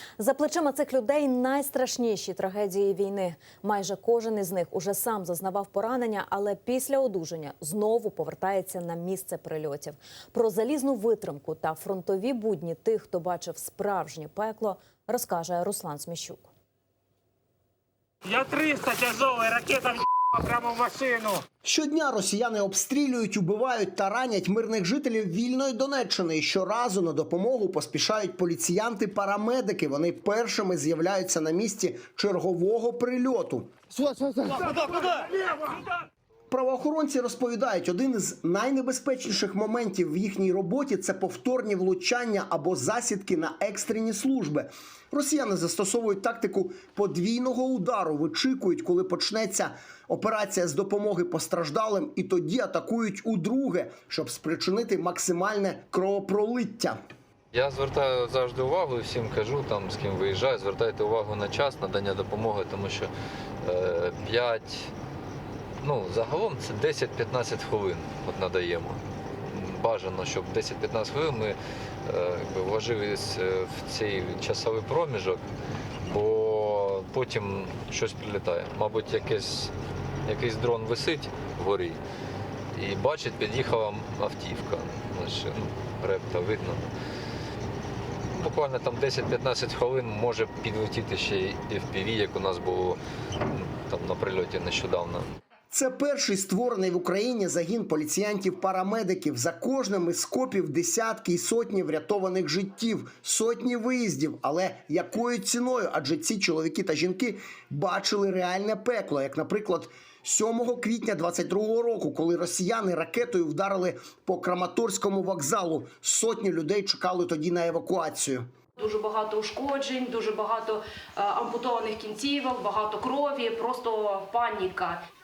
За плечима цих людей найстрашніші трагедії війни. Майже кожен із них уже сам зазнавав поранення, але після одужання знову повертається на місце прильотів. Про залізну витримку та фронтові будні тих, хто бачив справжнє пекло, розкаже Руслан Сміщук. Я 300 тяжелый, ракета прямо в машину. Щодня росіяни обстрілюють, убивають та ранять мирних жителів вільної Донеччини. І щоразу на допомогу поспішають поліціянти-парамедики. Вони першими з'являються на місці чергового прильоту. Правоохоронці розповідають, один із найнебезпечніших моментів в їхній роботі це повторні влучання або засідки на екстрені служби. Росіяни застосовують тактику подвійного удару, вичікують, коли почнеться операція з допомоги постраждалим, і тоді атакують удруге, щоб спричинити максимальне кровопролиття. Я звертаю завжди увагу і всім кажу, там з ким виїжджаю, звертайте увагу на час надання допомоги, тому що е, 5, ну загалом це 10-15 хвилин от надаємо. Бажано, щоб 10-15 хвилин ми е, якби, вложились е, в цей часовий проміжок, бо потім щось прилітає. Мабуть, якийсь, якийсь дрон висить вгорі і бачить, під'їхала автівка. Значить, ну, репта видно буквально там 10-15 хвилин може підлетіти ще й FPV, як у нас було там на прильоті нещодавно. Це перший створений в Україні загін поліціянтів-парамедиків. За кожним із скопів десятки і сотні врятованих життів, сотні виїздів. Але якою ціною? Адже ці чоловіки та жінки бачили реальне пекло, як, наприклад. 7 квітня 22 року, коли росіяни ракетою вдарили по Краматорському вокзалу, сотні людей чекали тоді на евакуацію. Дуже багато ушкоджень, дуже багато е, ампутованих кінцівок, багато крові, просто паніка.